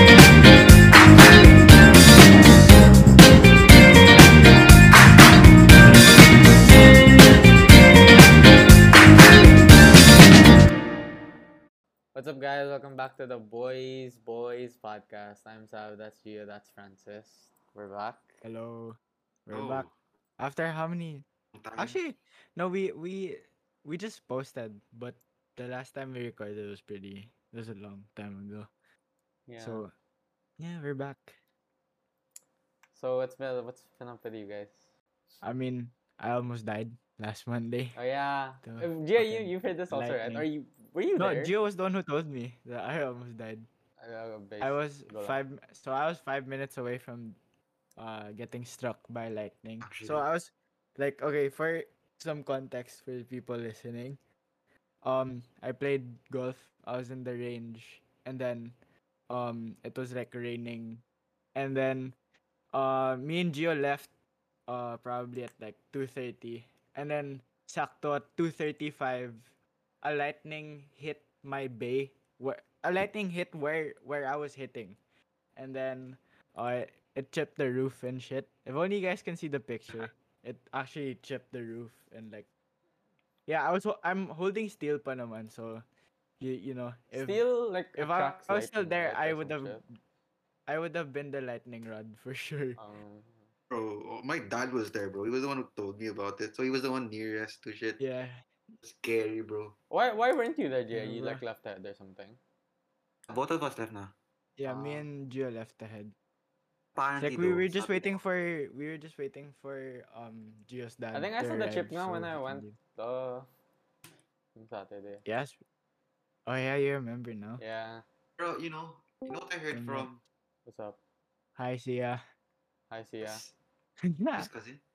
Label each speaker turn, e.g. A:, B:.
A: What's up, guys? Welcome back to the Boys Boys podcast. I'm Sav. That's Gio. That's Francis. We're back.
B: Hello. We're
C: Oh,
B: back. After how many?
C: ang tagal.
B: Actually, no, we we we just posted, but the last time we recorded was pretty it was a long time ago.
A: Yeah. So,
B: So yeah, we're back.
A: so what's been what's been up with you guys?
B: I mean, I almost died last Monday.
A: Oh yeah.
B: The
A: Uh, Gio, you
B: fucking
A: you've heard this also, right?
B: lightning.
A: Are you were you
B: No,
A: there?
B: Gio was the one who told me that I almost died.
A: Uh, base-
B: I was
A: go lang.
B: five mi- so I was five minutes away from uh getting struck by lightning. So
C: Actually.
B: I was like okay, for some context for the people listening. Um I played golf. I was in the range and then um it was like raining and then uh me and Gio left uh probably at like 2:30 and then sakto at 2:35 a lightning hit my bay where a lightning hit where where I was hitting and then uh it chipped the roof and shit if only you guys can see the picture it actually chipped the roof and like yeah I was ho- I'm holding steel pa naman so you you know if
A: still like
B: if I,
A: attracts
B: I was still
A: lightning,
B: there,
A: right,
B: I
A: or
B: would have,
A: some shit.
B: I would have been the lightning rod for sure.
A: Um,
C: bro, oh, my dad was there, bro. He was the one who told me about it. So he was the one nearest to shit.
B: Yeah,
C: Scary, bro.
A: why why weren't you there, Gio?
B: Yeah,
A: You
B: bro.
A: like left out or something?
C: Both of us left now.
B: yeah. me
A: Ah.
B: and Gio left ahead. It's
C: Apparently,
B: like we
C: though,
B: were just
C: sabi
B: waiting
C: ko,
B: for, we were just waiting for um Gio's dad.
A: think I
B: to
A: saw the chip nga
B: arrive
A: when I
B: so we can
A: went.
B: leave.
A: Uh, on Saturday.
B: Yes. Oh yeah, you remember now.
A: Yeah.
C: Bro, you know, you know what I heard
B: Then what?
C: from
A: What's up?
B: Hi, Sia.
A: Hi, Sia.
C: his-
B: yeah.
C: his cousin?